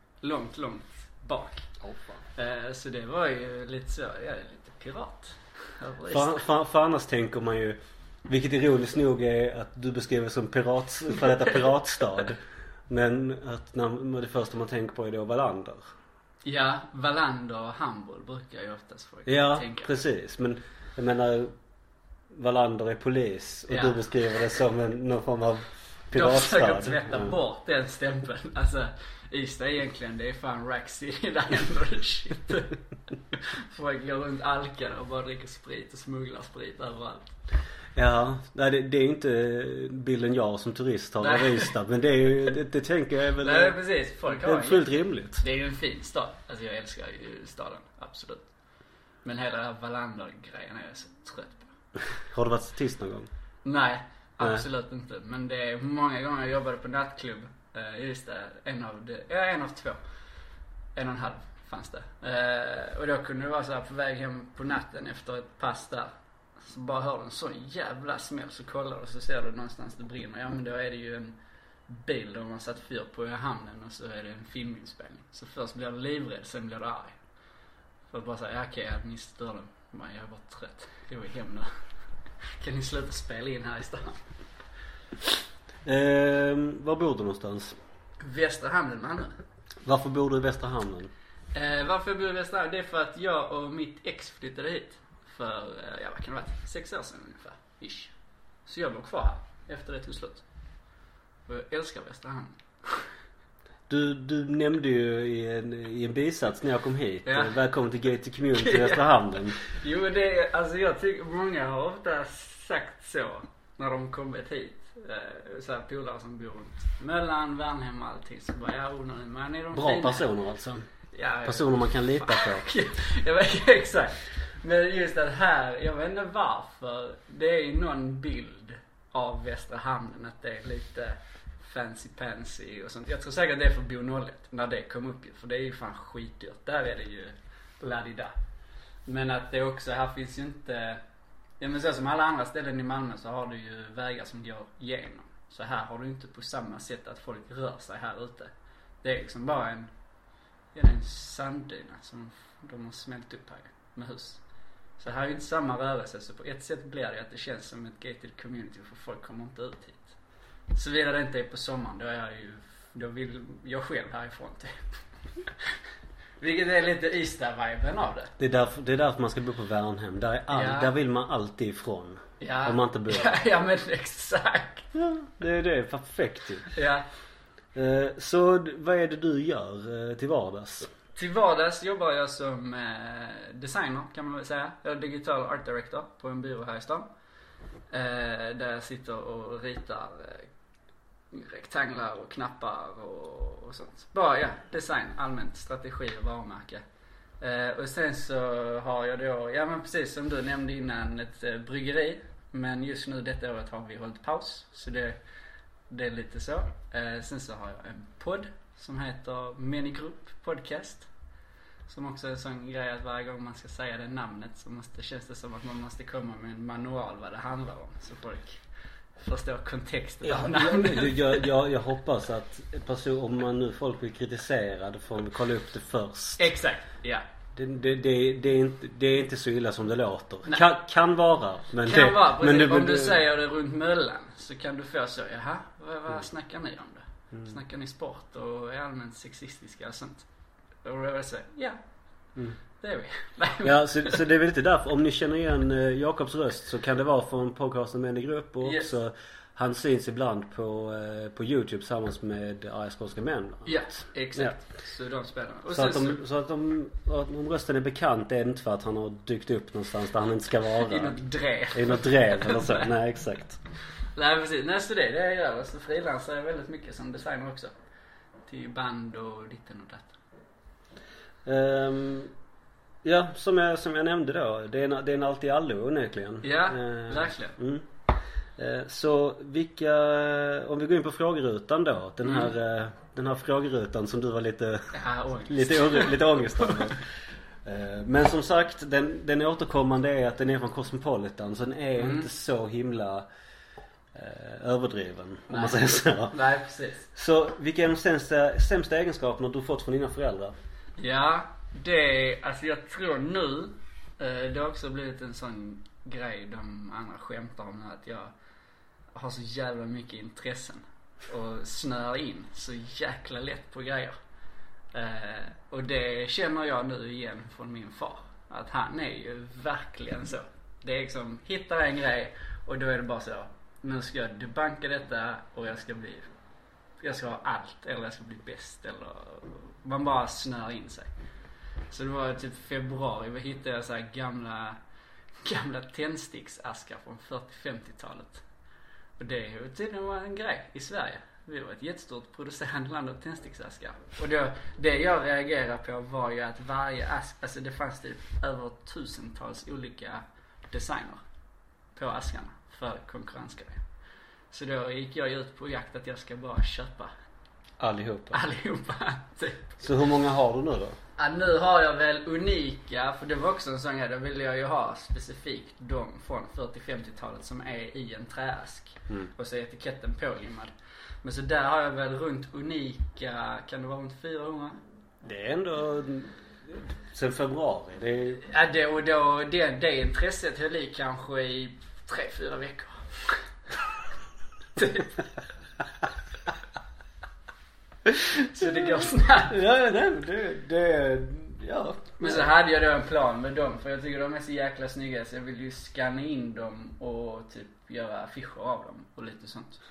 Långt, långt bak. Eh, så det var ju lite så, ja lite pirat. För, för, för annars tänker man ju, vilket ironiskt nog är att du beskriver som pirat, för detta piratstad. Men att när, det första man tänker på är då Wallander. Ja, Wallander och Hamburg brukar ju oftast folk Ja, tänka. precis. Men jag menar Wallander är polis och Ja. du beskriver det som en, någon form av De försöker piratstad. tvätta Ja. bort den stämpeln. Alltså, Ystad egentligen, det är fan Rack City. Där händer det shit. Folk går runt alkade och bara dricker sprit och smugglar sprit överallt. Ja, nej, det, det är inte bilden jag som turist har av Nej. Ystad. Men det är ju, det, det tänker jag är väl Nej precis, folk det har är ju fullt rimligt. Det är ju en fin stad. Alltså jag älskar ju staden, absolut. Men hela den här Wallander-grejen är jag så trött på. Har du varit tyst någon gång? Nej, absolut inte. Men det är många gånger jag jobbade på nattklubb eh, i Ystad. En av, de, ja, en av två. En och en halv fanns det. Eh, och då kunde det vara så här på väg hem på natten efter ett pass där. Så bara hör du en sån jävla smäll så kollar du och så ser du någonstans det brinner. Ja men då är det ju en bil de har satt fyr på i hamnen och så är det en filminspelning. Så först blir du livrädd, sen blir du arg. För att bara säga, ja, okej jag missade den. Men jag är bara trött. Jag vill hem nu. Kan ni sluta spela in här i stan? Ehm, var bor du någonstans? Västra hamnen Malmö. Varför bor du i Västra Hamnen? Eh, varför jag bor i Västra hamnen? Det är för att jag och mitt ex flyttade hit. För, eh, ja vad kan det vara? Sex år sedan ungefär. Ish. Så jag bor kvar här. Efter det tog slut. Och jag älskar Västra hamnen. Du, du nämnde ju i en, i en bisats när jag kom hit. Ja. eh, Välkommen till Gate Community i Västra Hamnen. Jo men det är, alltså jag tycker, många har ofta sagt så. När de kommit hit. Eh, så här polare som bor runt Möllan, Värnhem och allting. Så bara, ja onödigt. Men är de Bra fina? personer alltså. Ja, Personer man kan lita på. jag vet exakt. Men just att här, jag vet inte varför. Det är ju någon bild av Västra Hamnen att det är lite fancy pansy och sånt. Jag tror säkert det är för Bo 01 när det kom upp ju. För det är ju fan skitdyrt. Där är det ju ladida. Men att det också, här finns ju inte, ja men så som alla andra ställen i Malmö så har du ju vägar som går igenom. Så här har du inte på samma sätt att folk rör sig här ute. Det är liksom bara en, ja det en sanddyna som de har smält upp här med hus. Så här är ju inte samma rörelse så på ett sätt blir det att det känns som ett gated community för folk kommer inte ut hit. Såvida det inte är på sommaren, då är jag ju, då vill jag själv härifrån typ. Vilket är lite Ystad-viben av det. Det är, därför, det är därför man ska bo på Värnhem. Där, är all, Ja. där vill man alltid ifrån. Ja. Om man inte bor. Ja, ja men exakt. Ja, det är det. Perfekt ju. Ja. Eh, Så vad är det du gör eh, till vardags? Till vardags jobbar jag som eh, designer kan man väl säga. Jag är digital art director på en byrå här i stan. Eh, där jag sitter och ritar eh, rektanglar och knappar och, och sånt. Bara ja, design, allmänt, strategi och varumärke. Eh, och sen så har jag då, ja men precis som du nämnde innan, ett eh, bryggeri. Men just nu detta året har vi hållit paus. Så det, det är lite så. Eh, sen så har jag en podd som heter Many Group Podcast. Som också är en sån grej att varje gång man ska säga det namnet så måste, känns det som att man måste komma med en manual vad det handlar om. Så folk förstår kontexten av namnet. jag, jag, jag, hoppas att person, om man nu folk blir kritiserade får de kolla upp det först. Exakt, ja. Det, det, det, det, är inte, det är inte så illa som det låter. Kan, kan vara. Men Kan vara precis. men om men du säger det runt möllan så kan du få så, jaha, vad, vad snackar ni om då? Mm. Snackar ni sport och är allmänt sexistiska och sånt? Och då säger ja, Mm. det är vi. Ja, så, så det är väl lite därför. Om ni känner igen eh, Jakobs röst så kan det vara från podcasten Män i grupp och Yes. också han syns ibland på, eh, på Youtube tillsammans med Arga Skånska Män. Ja, exakt. Så de spelar. Och Så att, de, så att de, om rösten är bekant det är inte för att han har dykt upp någonstans där han inte ska så, i vara. något drev. I något drev eller så. Nej exakt. Nej precis, nej så det är det jag gör. Och så frilansar jag väldigt mycket som designer också. Till band och ditten och datten. Ehm, ja, som jag, som jag nämnde då. Det är en, det är en allt i allo onekligen. Ja, Ehm, verkligen. Mm. Eh, Så vilka, om vi går in på frågerutan då. Den Mm. här, eh, den här frågerutan som du var lite, Ja, ångest. lite, ångest över. Men som sagt, den, den återkommande är att den är från Cosmopolitan så den är Mm. inte så himla eh, överdriven om Nej. man säger så. Nej precis. Så vilka är de sämsta, sämsta egenskaperna du fått från dina föräldrar? Ja, det, alltså jag tror nu, eh, det har också blivit en sån grej de andra skämtar om nu, att jag har så jävla mycket intressen och snöar in så jäkla lätt på grejer. Eh, och det känner jag nu igen från min far. Att han är ju verkligen så. Det är liksom, hittar en grej och då är det bara så. Nu ska jag debanka detta och jag ska bli, jag ska ha allt eller jag ska bli bäst eller man bara snör in sig. Så det var typ februari, då hittade jag så här gamla, gamla tändsticksaskar från 40-50-talet. Och det har tydligen varit en grej i Sverige. Vi var ett jättestort producerande land av tändsticksaskar. Och då, det jag reagerade på var ju att varje ask, alltså det fanns typ över tusentals olika designer på askarna för konkurrensgrejer. Så då gick jag ut på jakt att jag ska bara köpa Allihopa. allihopa. Typ. Så hur många har du nu då? Ja, nu har jag väl unika, för det var också en sån grej, då ville jag ju ha specifikt de från 40-50-talet som är i en träask. Mm. Och så är etiketten pålimmad. Men så där har jag väl runt unika, kan det vara runt 400? Det är ändå sen februari. Det är, Ja, det, och då, det, det intresset höll i kanske i 3-4 veckor. typ. så det går snabbt. ja, nej, det, det, ja. Men så hade jag då en plan med dem för jag tycker de är så jäkla snygga så jag vill ju scanna in dem och typ göra affischer av dem och lite sånt.